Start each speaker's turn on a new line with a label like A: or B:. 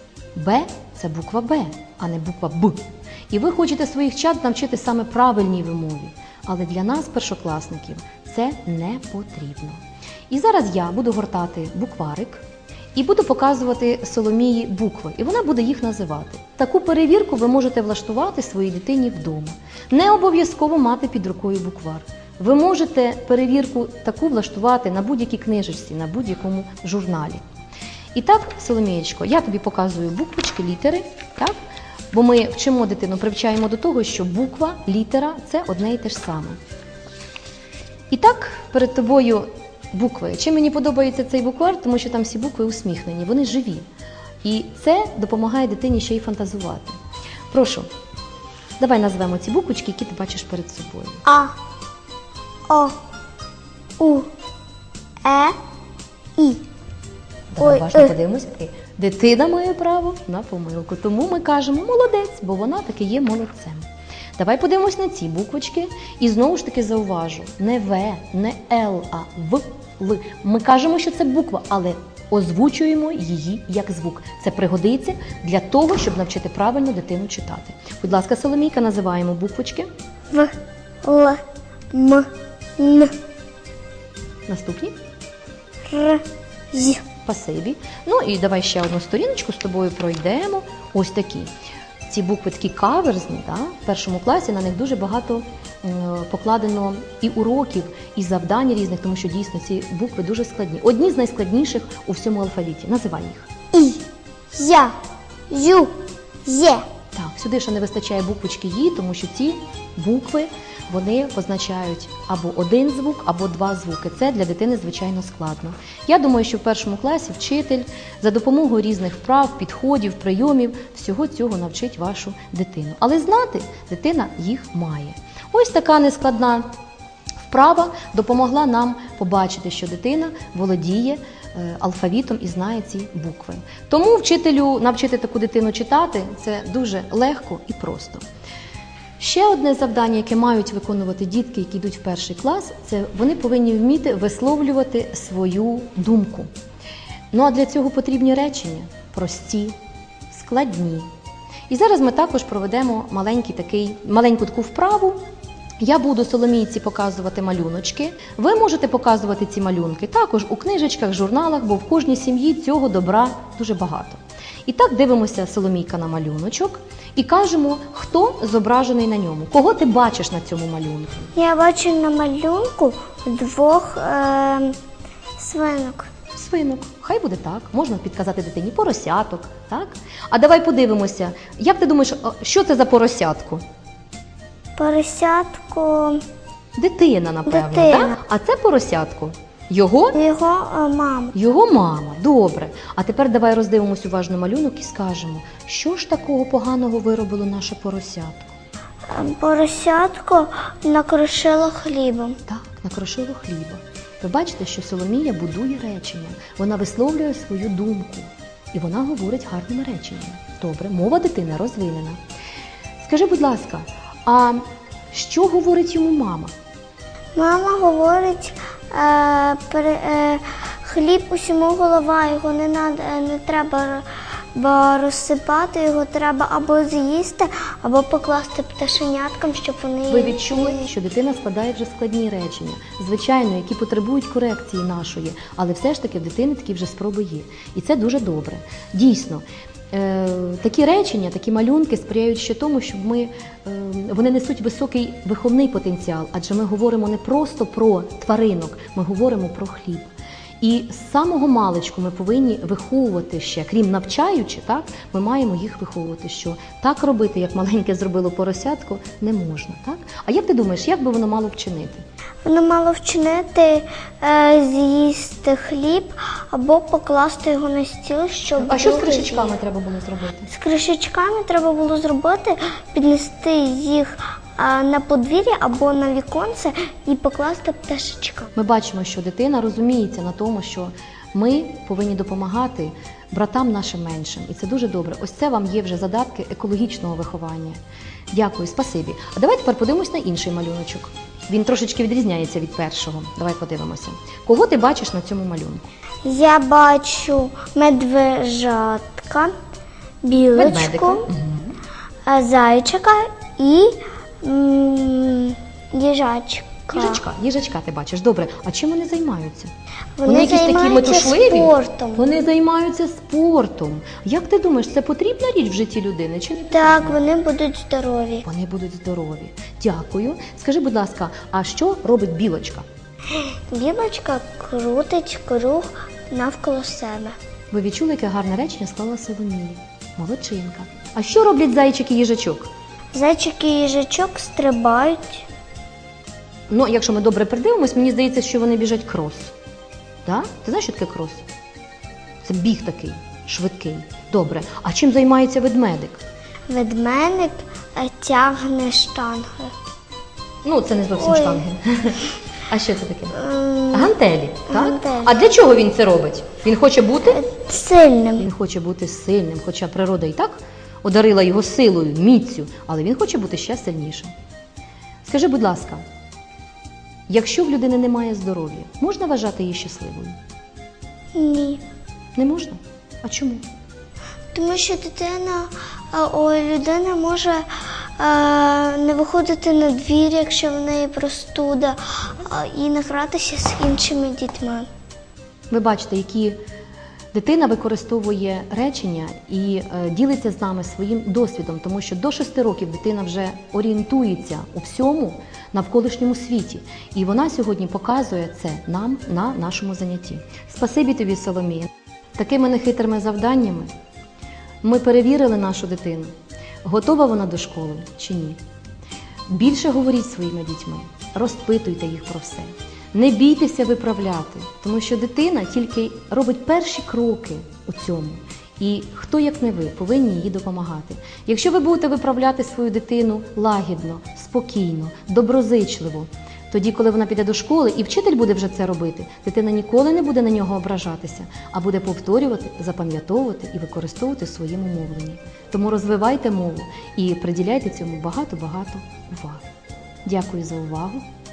A: Б це буква Б, а не буква Б. І ви хочете своїх чат навчити саме правильній вимові. Але для нас, першокласників, це не потрібно. І зараз я буду гортати букварик і буду показувати Соломії букви, і вона буде їх називати. Таку перевірку ви можете влаштувати своїй дитині вдома. Не обов'язково мати під рукою буквар. Ви можете перевірку таку влаштувати на будь-якій книжечці, на будь-якому журналі. І так, Соломієчко, я тобі показую буквочки, літери, так? Бо ми вчимо дитину, привчаємо до того, що буква, літера це одне і те ж саме. І так, перед тобою букви. Чим мені подобається цей буквар, тому що там всі букви усміхнені, вони живі. І це допомагає дитині ще й фантазувати. Прошу, давай назвемо ці буквочки, які ти бачиш перед собою.
B: А. О. У. Е. І.
A: Давай
B: Ой,
A: уважно
B: е.
A: подивимося. Окей. Дитина має право на помилку, тому ми кажемо молодець, бо вона таки є молодцем. Давай подивимось на ці буквочки і знову ж таки зауважу: не В, не Л, а В, Л. Ми кажемо, що це буква, але озвучуємо її як звук. Це пригодиться для того, щоб навчити правильно дитину читати. Будь ласка, Соломійка, називаємо буквочки.
B: В. Л. М. Н.
A: Наступні.
B: Р. З.
A: Спасибі. Ну і давай ще одну сторіночку з тобою пройдемо. Ось такі. Ці букви такі каверзні, да? в першому класі на них дуже багато е, покладено і уроків, і завдань різних, тому що дійсно ці букви дуже складні. Одні з найскладніших у всьому алфавіті. Називай їх.
B: І. Я. Ю. Є.
A: Так, сюди ще не вистачає буквочки «Ї», тому що ці букви вони позначають або один звук, або два звуки. Це для дитини звичайно складно. Я думаю, що в першому класі вчитель за допомогою різних вправ, підходів, прийомів всього цього навчить вашу дитину. Але знати дитина їх має. Ось така нескладна вправа допомогла нам побачити, що дитина володіє е, алфавітом і знає ці букви. Тому вчителю навчити таку дитину читати це дуже легко і просто. Ще одне завдання, яке мають виконувати дітки, які йдуть в перший клас, це вони повинні вміти висловлювати свою думку. Ну а для цього потрібні речення прості, складні. І зараз ми також проведемо маленький такий, маленьку таку вправу. Я буду соломійці показувати малюночки. Ви можете показувати ці малюнки також у книжечках, журналах, бо в кожній сім'ї цього добра дуже багато. І так дивимося Соломійка на малюночок і кажемо, хто зображений на ньому. Кого ти бачиш на цьому малюнку?
B: Я бачу на малюнку двох е, Свинок.
A: Свинок. Хай буде так. Можна підказати дитині поросяток, так? А давай подивимося, як ти думаєш, що це за поросятко?
B: Поросятко.
A: Дитина, напевно,
B: Дитина.
A: так? А це поросятко. Його?
B: Його е, мама.
A: Його мама. Добре. А тепер давай роздивимось уважно малюнок і скажемо, що ж такого поганого виробило наше поросятко.
B: Е, Поросятко накрошило хлібом.
A: Так, накрошило хліба. Ви бачите, що Соломія будує речення, вона висловлює свою думку, і вона говорить гарними реченнями. Добре, мова дитини розвинена. Скажи, будь ласка, а що говорить йому мама?
B: Мама говорить, хліб усьому голова, його не, е, не треба бо розсипати, його треба або з'їсти, або покласти пташеняткам, щоб вони
A: Ви відчули, що дитина складає вже складні речення, звичайно, які потребують корекції нашої, але все ж таки в дитини такі вже спроби є. І це дуже добре. Дійсно, е, такі речення, такі малюнки сприяють ще тому, щоб ми е, вони несуть високий виховний потенціал, адже ми говоримо не просто про тваринок, ми говоримо про хліб. І з самого маличку ми повинні виховувати ще, крім навчаючи, так ми маємо їх виховувати. Що так робити, як маленьке зробило поросятко, не можна. Так? А як ти думаєш, як би воно мало вчинити?
B: Воно мало вчинити е, з'їсти хліб або покласти його на стіл, щоб
A: А що з кришечками треба було зробити?
B: З кришечками треба було зробити, піднести їх е, на подвір'я або на віконце і покласти пташечкам.
A: Ми бачимо, що дитина розуміється на тому, що ми повинні допомагати братам нашим меншим, і це дуже добре. Ось це вам є вже задатки екологічного виховання. Дякую, спасибі. А давай тепер подивимось на інший малюночок. Він трошечки відрізняється від першого. Давай подивимося. Кого ти бачиш на цьому малюнку?
B: Я бачу медвежатка, білочку, е, зайчика і м, їжачка.
A: Їжачка, їжачка ти бачиш. Добре. А чим вони займаються?
B: Вони
A: якісь такі метушливі?
B: спортом.
A: Вони займаються спортом. Як ти думаєш, це потрібна річ в житті людини чи не
B: Так, вони будуть здорові.
A: Вони будуть здорові. Дякую. Скажи, будь ласка, а що робить білочка?
B: Білочка крутить круг навколо себе.
A: Ви відчули, яке гарне речення склала Соломія. Молодчинка. А що роблять зайчик і їжачок?
B: Зайчик і їжачок стрибають.
A: Ну, якщо ми добре придивимось, мені здається, що вони біжать крос. Так? Ти знаєш, що таке крос? Це біг такий, швидкий. Добре. А чим займається ведмедик?
B: Ведмедик е, тягне штанги.
A: Ну, це не зовсім
B: Ой.
A: штанги. А що це таке?
B: Ем,
A: Гантелі, так?
B: Гантелі.
A: А для чого він це робить? Він хоче бути?
B: Сильним.
A: Він хоче бути сильним, хоча природа і так одарила його силою, міцю, але він хоче бути ще сильнішим. Скажи, будь ласка, якщо в людини немає здоров'я, можна вважати її щасливою?
B: Ні.
A: Не можна? А чому?
B: Тому що дитина, о, людина може е, не виходити на двір, якщо в неї простуда, е, і не гратися з іншими дітьми.
A: Ви бачите, які дитина використовує речення і е, ділиться з нами своїм досвідом, тому що до 6 років дитина вже орієнтується у всьому навколишньому світі. І вона сьогодні показує це нам на нашому занятті. Спасибі тобі, Соломія. Такими нехитрими завданнями ми перевірили нашу дитину, готова вона до школи чи ні. Більше говоріть своїми дітьми, розпитуйте їх про все. Не бійтеся виправляти, тому що дитина тільки робить перші кроки у цьому. І хто, як не ви, повинні їй допомагати. Якщо ви будете виправляти свою дитину лагідно, спокійно, доброзичливо, тоді, коли вона піде до школи і вчитель буде вже це робити, дитина ніколи не буде на нього ображатися, а буде повторювати, запам'ятовувати і використовувати в своєму мовленні. Тому розвивайте мову і приділяйте цьому багато-багато уваги. Дякую за увагу.